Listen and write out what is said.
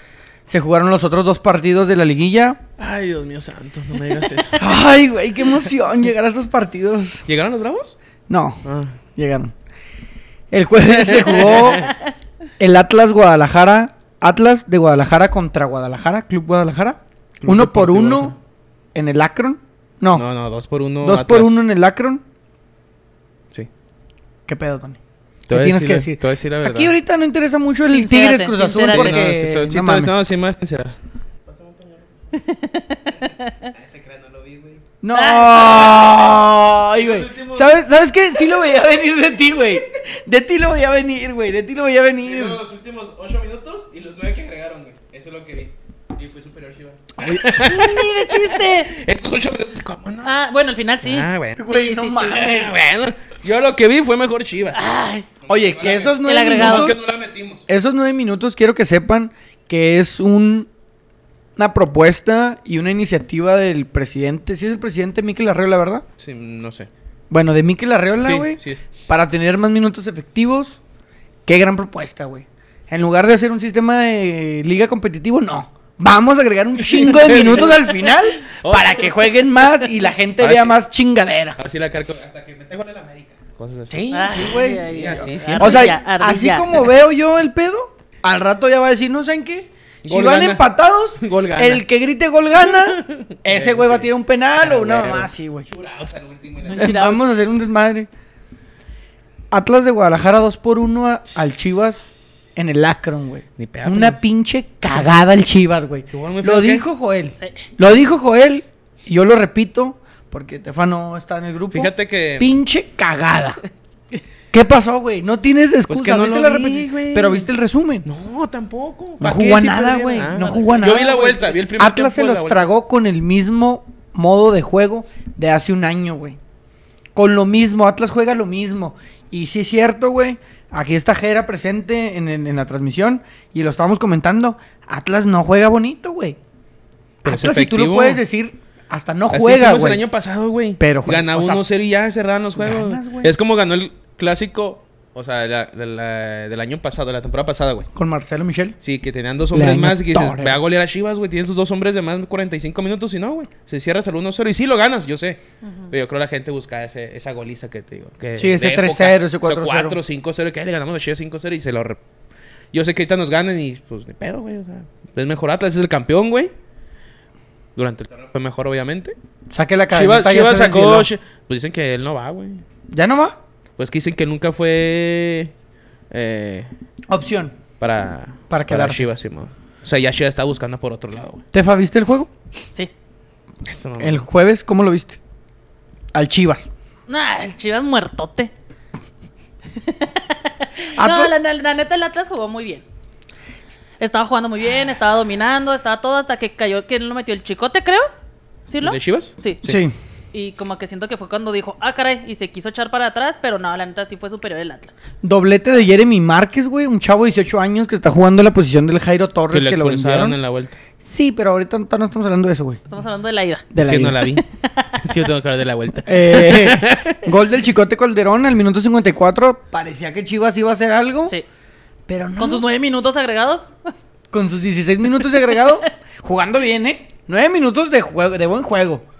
se jugaron los otros dos partidos de la liguilla. Ay, Dios mío santo, no me digas eso. Ay, güey, qué emoción llegar a estos partidos. ¿Llegaron los bravos? No, Ah. llegaron. El jueves se jugó el Atlas Guadalajara Atlas de Guadalajara contra Guadalajara, Club Guadalajara. Club uno por Deportivo uno Guadalajara. en el Akron. No, No, no, dos por uno. dos por Atlas. uno en el Akron. Sí. ¿Qué pedo, Tony? Te voy a ¿Qué tienes decir que la- decir? Te voy a decir la verdad. Aquí ahorita no interesa mucho el Sincérate, Tigres Cruz Azul sincérate. No, sí, te- porque... sí, No, te- mames. no, sí, más sincera. Ese cráneo lo vi, güey. No, ay, güey. Los últimos- ¿Sabes, ¿Sabes qué? Sí lo veía venir de ti, güey. De ti lo veía venir, güey. De ti lo veía venir. los últimos 8 minutos y los 9 que agregaron, güey. Eso es lo que vi. Y fue superior Shiva. ¡Ni de chiste! Estos 8 minutos, ¿cómo no? Ah, bueno, al final sí. Ah, bueno. Güey, Sí, no sí, sí. mames. Eh, bueno, yo lo que vi fue mejor Chivas. Ay, Oye, que esos El nueve agregado. No, es minutos... que no la metimos. Esos nueve minutos quiero que sepan que es un- una propuesta y una iniciativa del presidente. ¿Sí es el presidente Miquel Arreola, verdad? Sí, no sé. Bueno, de Miquel Arreola, Sí, güey. sí es. Para tener más minutos efectivos. Qué gran propuesta, güey. En lugar de hacer un sistema de liga competitivo, no. Vamos a agregar un chingo de minutos al final para que jueguen más y la gente Para vea que- más chingadera. Así la cargo. Hasta que me tengo en el América. Cosas así. Sí, ay, sí, güey. ay, Sí, ay, así, ay, sí. O sea, ardilla, así ardilla. como veo yo el pedo, al rato ya va a decir, no saben qué. Si Gol van gana. empatados, Gol gana. el que grite gol gana, ese güey va a tirar un penal o una Claro. mamá así, güey. Churados al último. y la- Vamos a hacer un desmadre. Atlas de Guadalajara 2 por 1 al Chivas en el Akron, güey. Ni pedo, Una pues. pinche cagada al Chivas, güey. Se jugaron muy Lo feo, ¿qué? dijo Joel. Sí. Lo dijo Joel, y yo lo repito, porque Tefano está en el grupo. Fíjate que- Pinche cagada. ¿Qué pasó, güey? No tienes excusa. Pues que no ¿Viste lo la vi, repeti- güey. Pero viste el resumen. No, tampoco. No ¿Para qué? jugó a Sí nada, perdieron. güey. Ah, No jugó a nada. Yo vi la güey. vuelta, vi el primer Atlas se tiempo de la los vuelta. tragó con el mismo modo de juego de hace un año, güey. Con lo mismo, Atlas juega lo mismo. Y sí es cierto, güey. Aquí está Jera presente en, en- en la transmisión y lo estábamos comentando. Atlas no juega bonito, güey. Pero es Atlas, si tú lo efectivo. puedes decir, hasta no Así juega, hicimos güey. el año pasado, güey. Pero juega, ganaba o sea, 1-0 y ya cerraban los juegos. ganas, güey. es como ganó el clásico, o sea, de la- de la- del año pasado, de la temporada pasada, güey. Con Marcelo Michel. Sí, que tenían dos Le hombres dañó más y que dices, todo, ve güey. a golear a Chivas, güey. Tienes tus dos hombres de más 45 minutos y no, güey. Se cierras al 1-0 y sí lo ganas, yo sé. Pero yo creo que la gente busca ese, esa goliza que te digo. Que Sí, ese de época. 3-0, ese O sea, 4-0. 4, 5-0, que ahí le ganamos a Chivas 5-0 y se lo... re- Yo sé que ahorita nos ganan y pues de pedo, güey. O sea, es mejor Atlas, es el campeón, güey. Durante el torneo fue mejor, obviamente. Saque la Chivas, cabeza. Chivas sacó... Chi- Pues dicen que él no va, güey. ¿Ya no va? Pues que dicen que nunca fue... eh, Opción. para... Para quedarse. Chivas, sí, mo. O sea, ya Chivas está buscando por otro lado, güey. Tefa, ¿viste el juego? Sí. Eso no, El jueves, ¿cómo lo viste? Al Chivas. Nah, el Chivas muertote. Atlas- Ah, No, la, la- la neta el Atlas jugó muy bien. Estaba jugando muy bien, estaba dominando, estaba todo hasta que cayó que lo metió el chicote, creo. ¿Sí ¿El lo? de Chivas? Sí. Sí. Y como que siento que fue cuando dijo, ah, caray, y se quiso echar para atrás, pero no, la neta sí fue superior el Atlas. Doblete de Jeremy Márquez, güey. Un chavo de 18 años que está jugando la posición del Jairo Que Torres le que, lo expulsaron vendieron. en la vuelta. Sí, pero ahorita no, no estamos hablando de eso, güey. Estamos hablando de la ida. De es que ida. no la vi. sí, yo tengo que hablar de la vuelta. Eh, gol del Chicote Calderón al minuto 54. Parecía que Chivas iba a hacer algo. Sí. Pero no. Con sus nueve minutos agregados. Con sus 16 minutos de agregado. jugando bien, ¿eh? 9 minutos de, juego, de buen juego.